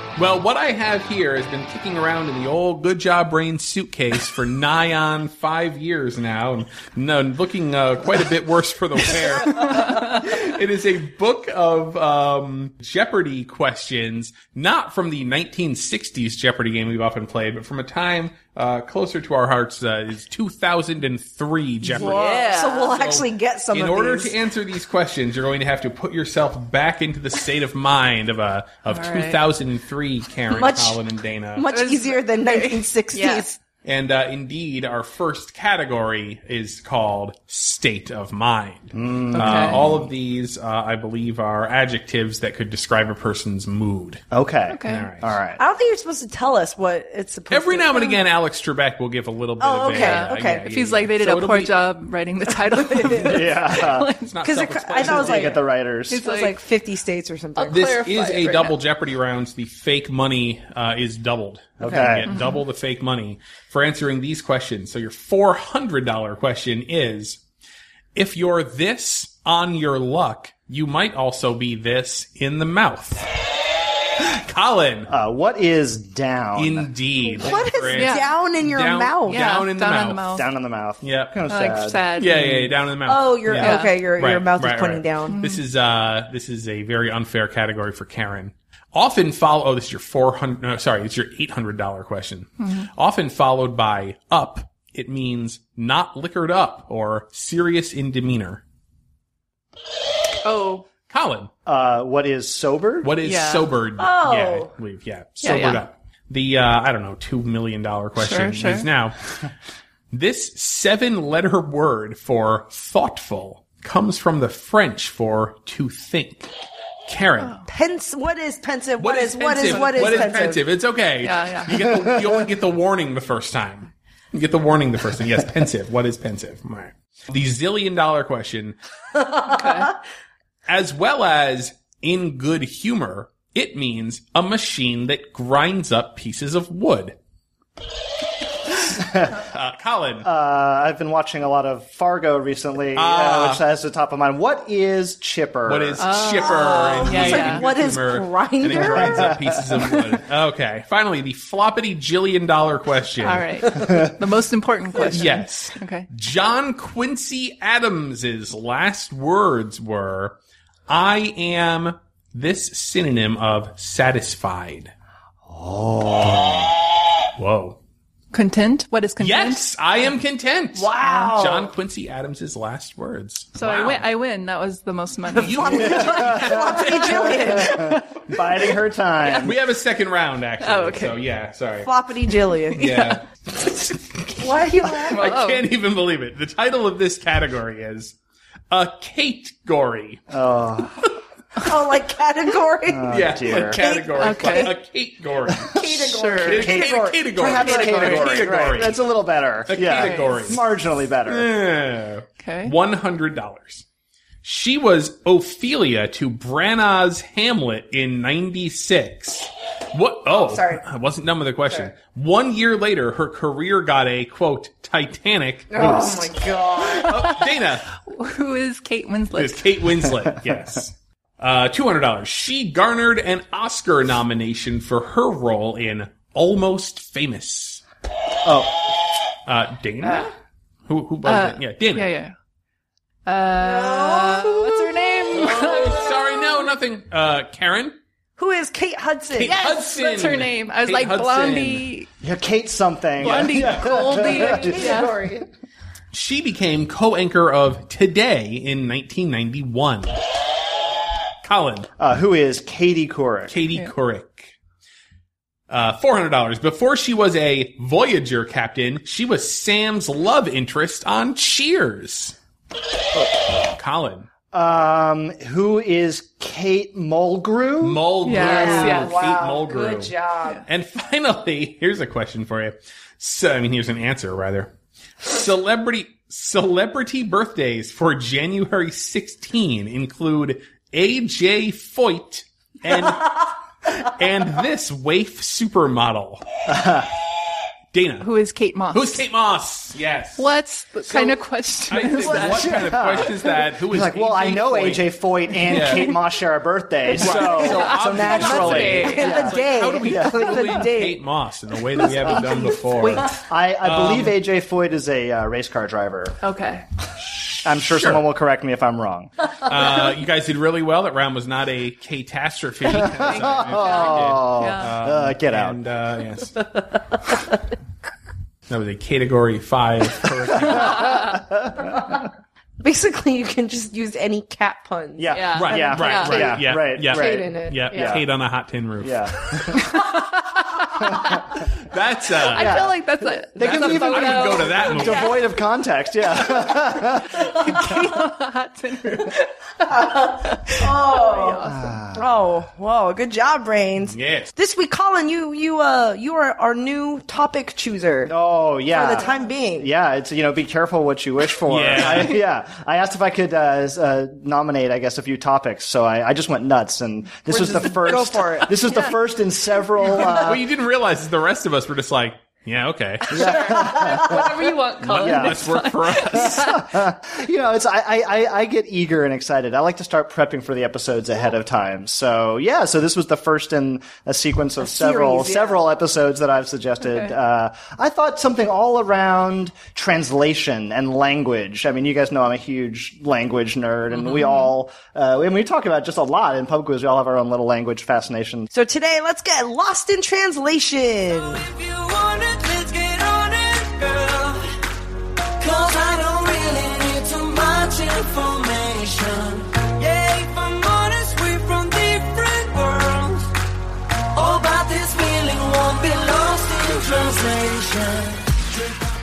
Well, what I have here has been kicking around in the old good job brain suitcase for nigh on five years now, and, no, looking uh, quite a bit worse for the wear. it is a book of um, Jeopardy questions, not from the 1960s Jeopardy game we've often played, but from a time uh, closer to our hearts uh, is 2003 Jeopardy. Yeah. So we'll So, actually get some In of order these. to answer these questions, you're going to have to put yourself back into the state of mind of a of All right. 2003 Karen, Much- Colin, and Dana. Much It was- easier than 1960s. Yeah. and uh, indeed, our first category is called state of mind. Hmm. Uh, all of these, uh, I believe, are adjectives that could describe a person's mood. okay. Okay. All right. All right. I don't think you're supposed to tell us what it's supposed Every to now and again, Alex Trebek will give a little bit Oh, of okay, a. uh, okay. yeah, If yeah, Feels yeah. like they did So a it'll poor be- job writing the title. It's Yeah. It's not Because I self-explanatory. thought it was Dig like, at the writers. it was like- like 50 states or something. This clarify is it a right double now. Jeopardy rounds. The fake money uh, is doubled. Okay. You get double the fake money for answering these questions. So your four hundred dollar question is: If you're this on your luck, you might also be this in the mouth. Colin, Uh, what is down? indeed. What is Great. Yeah. down in your Down- mouth? yeah. Down in the on the mouth. mouth. down in the mouth. Yep. Kind of Like sad. sad. Yeah, yeah, yeah, down in the mouth. Oh, you're Yeah. okay. Your your Right, mouth right, is pointing right. down. This is uh this is a very unfair category for Karen. Often follow oh this is your 400 no sorry, it's your $800 question. Often followed by up, it means not liquored up or serious in demeanor. oh, Colin, Uh, what is sober? what is Yeah. sobered? Oh. Yeah, I believe, yeah. Sobered yeah. up. The uh I don't know, 2 million dollar question sure. is now this seven letter word for thoughtful comes from the French for to think. Karen, Oh. Pens- what is pensive? what is, what is pensive? what is pensive? pensive? It's okay. Yeah, yeah. You, get the, you only get the warning the first time. You get the warning the first time. Yes, pensive. What is pensive? All right. The zillion dollar question, as well as in good humor, it means a machine that grinds up pieces of wood. uh, Colin, Uh, I've been watching a lot of Fargo recently, Ah. uh, which has the top of mind. What is chipper? what is chipper? And yeah, he's yeah. uh, in good What is humor, And it grinder? grinds up pieces of wood. Okay. Finally, the floppity jillion dollar question. all right. the most important question. Yes. Okay. John Quincy Adams's last words were, "I am this synonym of satisfied." Oh. Whoa. Content. What is content? Yes, I am content. Wow. John Quincy Adams's last words. So I win. I win. That was the most money. You- Floppy Jillian. Biding her time. we have a second round, actually. Oh, okay. So yeah, sorry. Floppity Jillian. Yeah. Why are you laughing? Oh, I can't even believe it. The title of this category is a Kate Gory. Oh, like category. yeah, dear. a category. Okay. A Kate Gory. Sure. It's Kate Kate- Gory. Category. Perhaps Category. category. Category. Right. That's a little better. A yeah. category. Marginally better. Yeah. Okay. $100. She was Ophelia to Branagh's Hamlet in 96. What? Oh, Sorry. I wasn't done with the question. One year later, her career got a quote, Titanic. Oh my god. Oh, Dana Who is Kate Winslet? is Kate Winslet. Yes. Uh, $200. She garnered an Oscar nomination for her role in Almost Famous. Oh, Uh, Dana? Who, who was Uh, it? Yeah, Dana. Yeah, yeah. Uh, what's her name? Oh, sorry, no, nothing. Uh, Karen? Who is Kate Hudson? Kate Yes, Hudson. That's her name. I was Kate like Hudson. Blondie, yeah, Kate something. Blondie, Goldie. yeah. She became co-anchor of Today in 1991. Colin, Uh, who is Katie Couric? Katie Couric. Uh, $400. Before she was a Voyager captain, she was Sam's love interest on Cheers. Oh. Colin. Um, who is Kate Mulgrew? Mulgrew. Yes, yes. Kate Wow. Mulgrew. Good job. And finally, here's a question for you. So, I mean, here's an answer rather. Celebrity Celebrity birthdays for January 16 include AJ Foyt and and this waif supermodel. Dana. Who is Kate Moss? Who's Kate Moss? Yes. What kind of question I is think, that? what kind of question is that? Who is He's like, well, I know Foyt? AJ Foyt and Yeah. Kate Moss share a birthday, so, so obviously- naturally. That's And the day. How do we Yeah. include The date. Kate Moss in a way that we haven't done before? I, Um, I believe AJ Foyt is a uh, race car driver. Okay. I'm sure, Sure. someone will correct me if I'm wrong. Uh, you guys did really well. That round was not a catastrophe. As I- Oh, Yeah. uh, get out. and uh, yes, that was a category five. hurricane. Basically, you can just use any cat puns. yeah. Yeah. Right, Yeah. right, right, Yeah. yeah, Right. yeah. Right. Kate in it. yeah, Yeah. Kate on a hot tin roof. Yeah. That's. I Uh, feel like that's a. They that's can a even I photo. would go to that movie. Devoid of context. Yeah. Hot dinner. Oh, whoa! Good job, brains. Yes. This week, Colin, you you uh you are our new topic chooser Oh, yeah. for the time being. Yeah, it's you know, be careful what you wish for. Yeah. I, yeah. I asked if I could uh, s- uh, nominate, I guess, a few topics, so I, I just went nuts, and this was the first. go for it. This was the first in several. Uh, What you didn't realize is the rest of us were just like, yeah, okay, Whatever you want, Colin. Yeah. let's work for us. you know, it's I, I I- I get eager and excited. I like to start prepping for the episodes ahead of time. So yeah, so this was the first in a sequence of several series, yeah. several episodes that I've suggested. Uh, I thought something all around translation and language. I mean, you guys know I'm a huge language nerd, and Mm-hmm. we all uh, and we talk about it just a lot in pub quiz. We all have our own little language fascination. So today, let's get lost in translation. If you want it, let's get on it, girl. 'Cause I don't really need too much information. Yeah, if I'm honest, we're from different worlds. Oh, but this feeling won't be lost in translation.